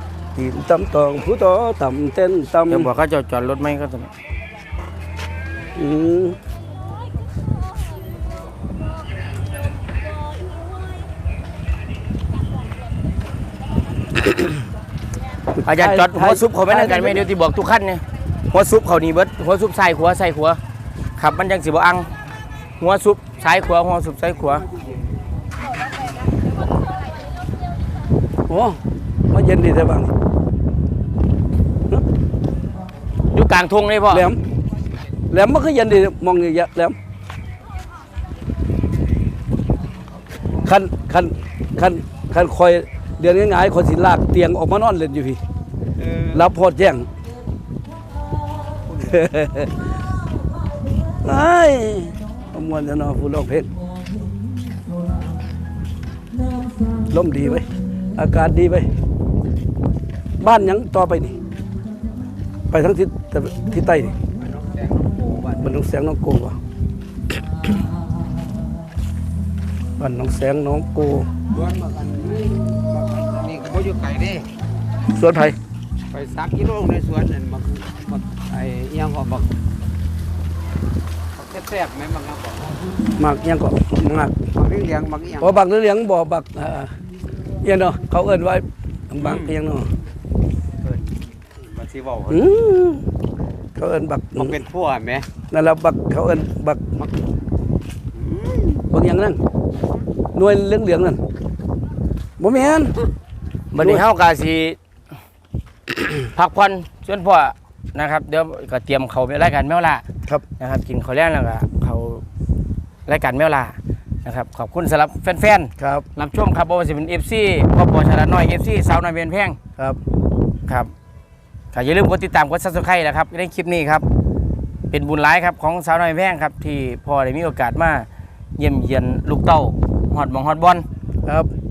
ตีตำตองผู้ต่อตำเต้นตำเดี๋ยวบอกเขาจะจอดรถไหมก็ตอนนี้อืม อาจารย์จอดหัวซุปเขาไม่นั่งกันไหมเดี๋ยวที่บอกทุกขั้นเนี่ยหัวซุปเขานี่เบิดหัวซุปซ้ายขวาซ้ายขวาขับมันยังสิบ่อังหัวซุปซ้ายขวาหัวซุปซ้ายขวาโอ้มาเย็นดีแต่บางอยู่กลางทุ่งเลยพ่อแหลมแหลมมันก็เย็นดีมองอย่างเงี้ยแหลมคันคันคันคันคอยเดือนง่ายๆคนสิลากเตียงออกมานอนเล่นอยู่พี่ รับพอดแจ้งไอ้ยเอามวนจะนอนผู้ร้องเพลงลมดีไหมอากาศดีไปบ้านหยังต่อไปนี่ ไปทั้งทิศแต่ทิศใต้นี่น้องแดงน้องปูบ้านบ้านน้องแสงน้องโกวะบ้านน้องแสงน้องโกสวนมากันมากันนี่ก็บ่อยู่ไกลเด้สวนไผ่ไป สักกิโลในสวนนั่นบักบักไอ้อิหยังก็บักบักแซ่บๆไหมบักครับบอกหมากอิหยังก็หมากบักเลี้ยงๆบักอิหยังบ่บักเหลืองๆบ่บักอ่าอิหยังเนาะเขาเอิ้นไว้บักอิหยังเนาะบักสิเว้าอืมเขาเอิ้นบักมันเป็นพั่วแหมนั่นละบักเขาเอิ้นบักบักบักหยังนั่นหน่วยเหลืองๆนั่นบ่แม่นบัดนี้เฮากาสิ พักผ่อนส่วนพ่อนะครับเดี๋ยวก็เตรียมเขาไปรายการแมวล่าครับนะครับกินข้าวแล้งแล้วก็เขารายการแมวล่านะครับขอบคุณสำหรับแฟนครับๆรับชมครับบ่ว่าสิเป็น FC พ่อปอชาละน้อย FC สาวน้อยเวียนแพง ครับ ครับก็อย่าลืมกดติดตามกด Subscribe นะครับในคลิปนี้ครับ เป็นบุญร้ายครับของสาวน้อยแพงครับ ที่พ่อได้มีโอกาสมาเยี่ยมเยียนลูกเต้าฮอดหมองฮอดบอลครับ